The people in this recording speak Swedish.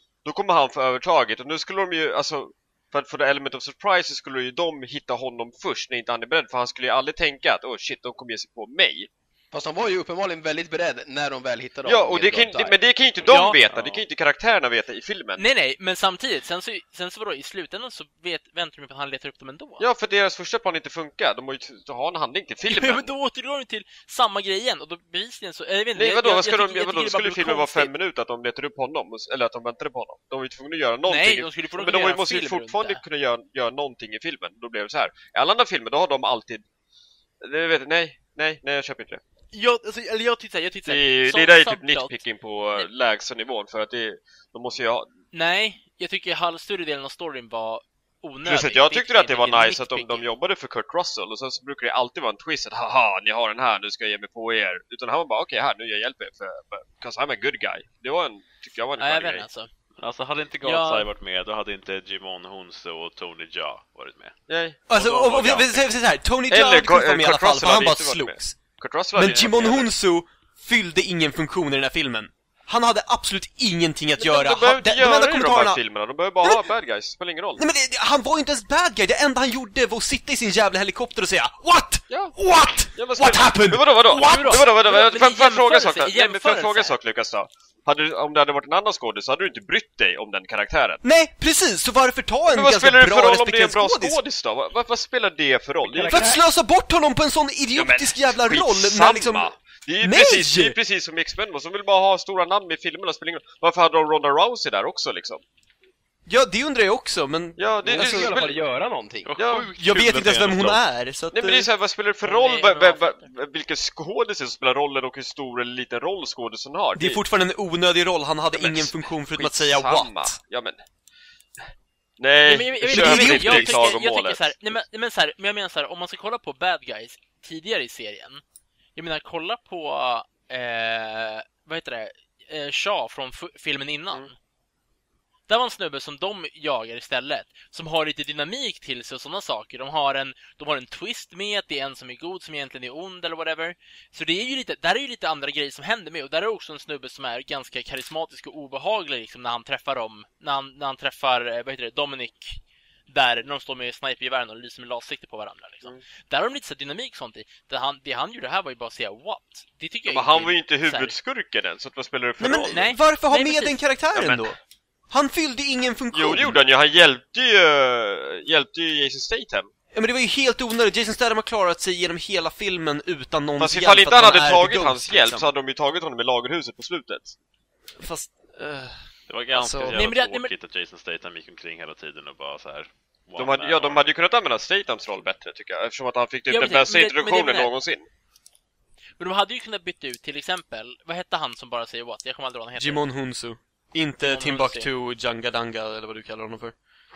då kommer han få övertaget och nu skulle de ju, alltså för att få the element of surprise så skulle ju de hitta honom först när inte han är beredd för han skulle ju aldrig tänka att oh shit, de kommer ge sig på mig. Fast han var ju uppenbarligen väldigt beredd när de väl hittade Ja, och det kan, Eye. men det kan ju inte de Ja. veta, det Ja. kan ju inte karaktärerna veta i filmen. Nej, nej, men samtidigt, sen så, sen så vadå, i slutändan så vet, väntar de på att han letar upp dem ändå. Ja, för deras första plan inte funkar. De måste ju ha en handling till Ja, filmen. men då återgår de till samma grej igen och då bevisligen så, jag vet inte, Nej vadå, jag- vad ska jag de, jag vadå, det skulle filmen vara fem minuter att de letar upp honom? Eller att de väntar på honom? De var ju tvungna att göra någonting. Nej, de skulle få men de måste ju fortfarande det. kunna göra, göra någonting i filmen. Då blev det så här. I alla andra filmer, då har de alltid... Det vet, nej, nej, nej jag köper inte det. Jag, alltså, eller jag tyckte såhär, jag tyckte Det, såhär, är- som det där är typ nitpicking på eh, lägsta nivån för att det, de måste ju ha... Nej, jag tycker halv större delen av storyn var onödig. Plus att jag tyckte är att det var nice att de, de jobbade för Kurt Russell och sen så brukar det alltid vara en twist att haha, ni har den här, nu ska jag ge mig på er. Utan han var bara okej här, nu jag hjälper er för, för 'cause I'm a good guy. Det var en, tyckte jag var en Nej, jag vet grej. inte alltså. Alltså hade inte God's Ja. Varit med, då hade inte Jimon Hunso och Tony Jaa varit med. Nej. Alltså, Och och, och, vi, vi, säger så här, Tony Jaa hade kunnat vara med i alla fall, för han bara med. Kurt Russell Men Jimon. Hunsu fyllde ingen funktion i den här filmen. Han hade absolut ingenting att Men göra. De, behöver inte de, göra de det i de här filmerna, de behöver bara Nej, ha bad guys, det spelar ingen roll. Nej men det, han var ju inte ens bad guy, det enda han gjorde var att sitta i sin jävla helikopter och säga What? Ja. What? Ja, vad What happened? Men vadå, vadå? What? Men vadå, vadå? Men Får jag- fråga en sak men får jag fråga en sak Lukas då? Hade, om det hade varit en annan skådis så hade du inte brytt dig om den karaktären. Nej, precis! Så varför ta en Men vad ganska spelar det bra för roll om det är en bra skådis? skådis då? Vad, vad, spelar det för roll? Det För att slösa bort honom på en sån idiotisk jävla roll när liksom... Det är ju Nej! precis, det är precis som X-Men, de vill bara ha stora namn i filmerna, spelar ingen. Varför hade de Ronda Rousey där också liksom? Ja, det undrar jag också, men... Ja, det, Hon det, ska i alla fall göra någonting. Ja, Jag vet inte ens vem hon är, så att... Nej men det är eh, såhär, vad spelar det för Nej, roll? Va, va, vad va, vilken skådis som spelar rollen och hur stor eller liten roll skådisen har? Det är fortfarande en onödig roll, han hade Ja, ingen funktion förutom att säga what. Ja men... Nej, Nej, men jag, jag, jag, det är jag, ju jag, jag, inte tycker, klagomålet. jag tycker så här, nej men, nej, men så här, men jag menar så här, om man ska kolla på bad guys tidigare i serien. Jag menar, kolla på, eh, vad heter det, eh, Shaw från filmen innan. Mm. Där var en snubbe som de jagar istället, som har lite dynamik till sig och sådana saker. De har en, de har en twist med att det är en som är god som egentligen är ond eller whatever. Så det är ju lite, där är ju lite andra grejer som händer med och där är också en snubbe som är ganska karismatisk och obehaglig liksom när han träffar dem, när han, när han träffar, eh, vad heter det, Dominic där, när de står med snipergevären och lyser med lassikte på varandra liksom. Mm. Där har de lite så här dynamik och sånt i. Det han, det han gjorde här var ju bara att säga what. Det tycker jag men han var ju inte huvudskurken än, så att vad spelar det för Nej men roll? Nej. varför ha Nej, med precis. den karaktären Ja, men- då? Han fyllde ingen funktion. Jo det gjorde han ju, han hjälpte ju, hjälpte ju Jason Statham. Ja men det var ju helt onödigt, Jason Statham har klarat sig genom hela filmen utan någon Fast hjälp ifall för inte han hade tagit hans hjälp liksom. så hade de ju tagit honom i lagerhuset på slutet. Fast... eh, Det var ganska Alltså- jävla Nej, det- nej, men- tråkigt att Jason Statham gick omkring hela tiden och bara så här. De hade, ja, de hade ju kunnat använda Stathams roll bättre tycker jag, eftersom att han fick typ Ja, den bästa men men introduktionen någonsin. Men de hade ju kunnat byta ut till exempel, vad hette han som bara säger what? Jag kommer aldrig ihåg vad han heter. Jimon Hunsu. Inte Timbuktu Jangadanga eller vad du kallar honom för.